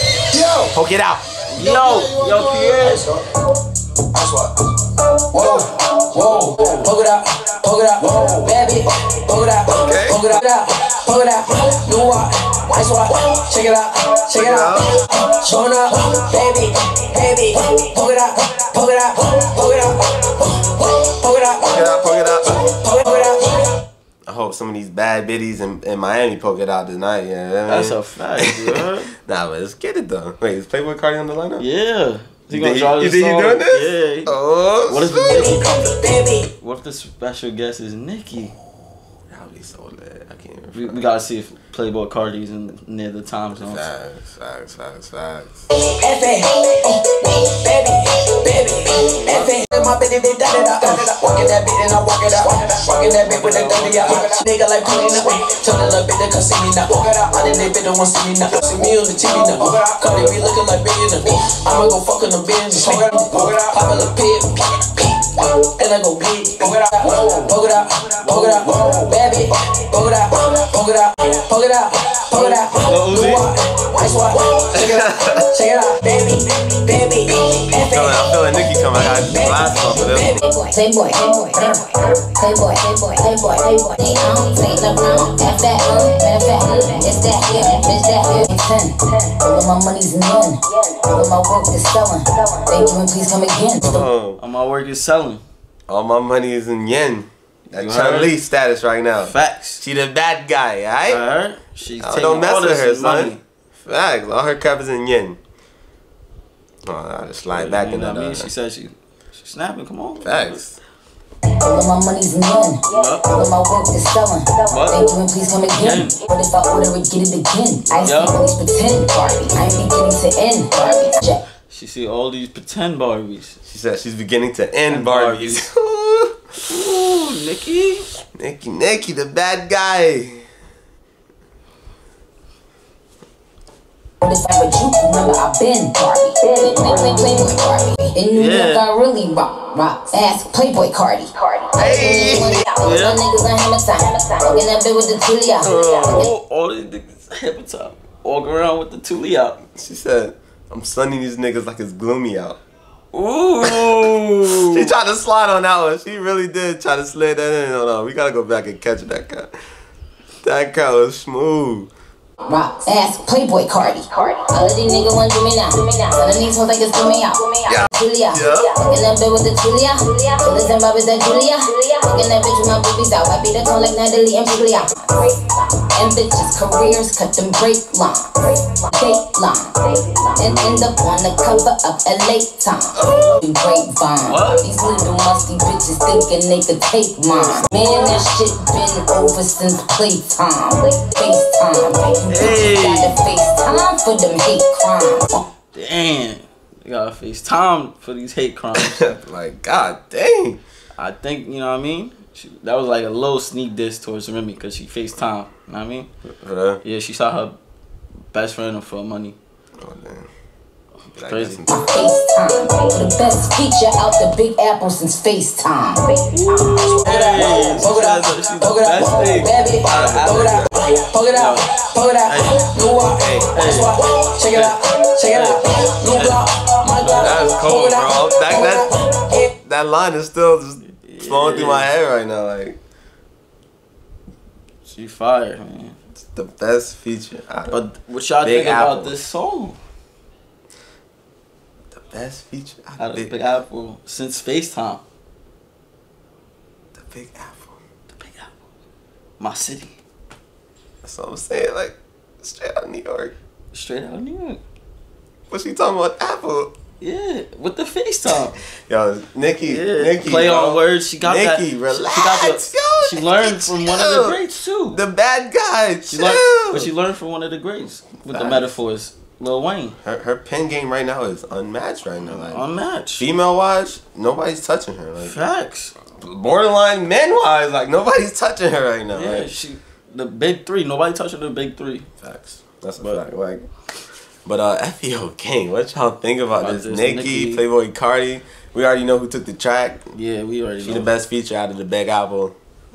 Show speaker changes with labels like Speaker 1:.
Speaker 1: Yo, poke it out.
Speaker 2: Yo, yo, Pierre.
Speaker 3: Whoa, whoa, poke it out, poke it out, bad bitch, poke it out,
Speaker 1: Okay.
Speaker 3: poke it out, poke it out, new watch, nice watch, check it out, check it out, showing up, baby, baby, poke it out, poke it out, poke it out, poke it out,
Speaker 1: Poke it out, poke it out.
Speaker 3: poke it out.
Speaker 1: I hope some of these bad biddies in, in Miami poke it out tonight. Yeah, you know what I
Speaker 2: That's
Speaker 1: mean?
Speaker 2: a fact, bro.
Speaker 1: nah, but let's get it though. Wait, is Playboi Carti on the lineup?
Speaker 2: Yeah. He
Speaker 1: You
Speaker 2: gonna
Speaker 1: think-
Speaker 2: draw
Speaker 1: you
Speaker 2: this
Speaker 1: think he
Speaker 2: song.
Speaker 1: doing this?
Speaker 2: Yeah.
Speaker 1: Oh,
Speaker 2: What if
Speaker 1: shit.
Speaker 2: Nicki comes?
Speaker 3: Baby,
Speaker 2: What if the special guest is Nicki?
Speaker 1: That'll be so lit. I can't even.
Speaker 2: We, we gotta see if Playboi Carti's in near the time zone.
Speaker 1: Facts, facts, facts, facts.
Speaker 3: F.A. Baby, baby, F.A. My bitch, they da da da da. Walking that bitch and I walk it out. Walking that bitch with a W out. Nigga like pulling up. Tell the little bitch to come see me now. Didn't they bitch don't want see me now. See me on the TV now. They be looking like billionaires. I'ma go fuck in the business. Pop a little pit, and I go beat. Poke it out, poke it out, poke it out. Bad poke it out, poke it out, poke it out, poke it out. New watch, nice watch. Check it out, check it out, baby, baby.
Speaker 1: I'm feeling, I'm feeling Nicki coming. I got last off of this.
Speaker 4: Playboy, playboy, playboy, playboy, playboy, playboy, playboy. They on, say LeBron, F that, matter of fact, it's that here, bitch that here. Ten, all of my money's in yen, all of my work is selling. Thank you and please come again.
Speaker 1: Oh,
Speaker 2: And my work is selling.
Speaker 1: all my money is in yen. That
Speaker 2: You
Speaker 1: Chun? Li status right now.
Speaker 2: Facts.
Speaker 1: She the bad guy, alright?
Speaker 2: Alright? She's
Speaker 1: Oh, don't mess
Speaker 2: all
Speaker 1: with her, son.
Speaker 2: money.
Speaker 1: Facts. All her crap is in yen. Oh, I'll just slide back
Speaker 2: you
Speaker 1: in
Speaker 2: know
Speaker 1: that.
Speaker 2: what I mean? She said she, she snapping. Come on.
Speaker 1: Facts.
Speaker 4: All of my money's in yen, all of my work is selling. Thank you and please come again. But if I order it, get it again. I see
Speaker 2: Yeah.
Speaker 4: all these pretend Barbie. I ain't beginning to end Barbie.
Speaker 2: She see all these pretend Barbies.
Speaker 1: She said she's beginning to end
Speaker 2: And
Speaker 1: Barbies.
Speaker 2: Ooh, Nicki.
Speaker 1: Nicki, Nicki, the bad guy.
Speaker 4: But if I were you, remember I've been Barbie. Play, play, play, Playboy Barbie. In New
Speaker 2: Yeah.
Speaker 4: York, I really rock, rock. Ask Playboi Carti.
Speaker 1: Hey.
Speaker 4: All my niggas on hammer time. Walking that bit with the Tulia.
Speaker 2: Oh, all these niggas hip top. Walk around with the toolie out.
Speaker 1: She said, I'm sunning these niggas like it's gloomy out.
Speaker 2: Ooh.
Speaker 1: She tried to slide on that one. She really did try to slide that in. Hold on, we gotta go back and catch that guy. That guy was smooth.
Speaker 4: Rock. Ask Playboi Carti. All of these niggas want to do me now. All of these hoes like it's do me out.
Speaker 1: Yeah.
Speaker 4: Julia.
Speaker 1: Yeah.
Speaker 4: Walking that bit with the Tulia. Phyllis and Bob is that Julia. Walking that bitch with my boobies out. I beat the tone like Natalie and Julia. And bitches' careers cut them break long. Date long. And end up on the cover of LA Time. You grapevine.
Speaker 2: What?
Speaker 4: These little musty bitches thinking they could take mine. Man, that shit been over since playtime. FaceTime.
Speaker 2: Hey.
Speaker 4: Gotta FaceTime for them hate crimes.
Speaker 2: Damn. You gotta face time for these hate crimes.
Speaker 1: like, god dang.
Speaker 2: I think, you know what I mean? She, that was like a little sneak diss towards Remy because she FaceTime. You know what I mean?
Speaker 1: Uh,
Speaker 2: Yeah, she saw her best friend for money.
Speaker 1: oh, damn. Like,
Speaker 2: Crazy.
Speaker 4: FaceTime. The best feature out the Big Apple since FaceTime.
Speaker 2: Hey,
Speaker 3: Poke it out, poke it out, new check it out, check it out, new block, my block,
Speaker 1: That's
Speaker 3: poke
Speaker 1: cold, bro. That- that- That line is still just flowing through my head right now. Like,
Speaker 2: She fired, man.
Speaker 1: it's the best feature.
Speaker 2: But what y'all think about
Speaker 1: Apple.
Speaker 2: this song?
Speaker 1: the best feature out
Speaker 2: Out
Speaker 1: of Big,
Speaker 2: Big Apple since FaceTime.
Speaker 1: the Big Apple.
Speaker 2: The Big Apple. My city.
Speaker 1: That's what I'm saying. Like straight out of New York.
Speaker 2: Straight out of New York.
Speaker 1: What she talking about? Apple.
Speaker 2: Yeah, with the FaceTime.
Speaker 1: Yo, Nicki.
Speaker 2: Yeah,
Speaker 1: Nicki.
Speaker 2: play on words. She got that.
Speaker 1: Nicki,
Speaker 2: she-
Speaker 1: relax.
Speaker 2: She, got the,
Speaker 1: yo,
Speaker 2: she learned from one of the greats too.
Speaker 1: The bad guy.
Speaker 2: she
Speaker 1: chill.
Speaker 2: learned, but she learned from one of the greats with the metaphors. Lil Wayne,
Speaker 1: her, her pen game right now is unmatched right now. Like
Speaker 2: unmatched.
Speaker 1: female wise, nobody's touching her. Like
Speaker 2: Facts.
Speaker 1: borderline men wise, like nobody's touching her right now.
Speaker 2: Yeah,
Speaker 1: Like,
Speaker 2: she the big three. Nobody touching the big three.
Speaker 1: Facts. That's a
Speaker 2: But-
Speaker 1: fact. Like, but uh, FVO King, what y'all think about,
Speaker 2: About
Speaker 1: this?
Speaker 2: this
Speaker 1: Nicki,
Speaker 2: Nicki.
Speaker 1: Playboi Carti. We already know who took the track.
Speaker 2: Yeah, we already
Speaker 1: She
Speaker 2: know.
Speaker 1: the best feature out of the Big Apple.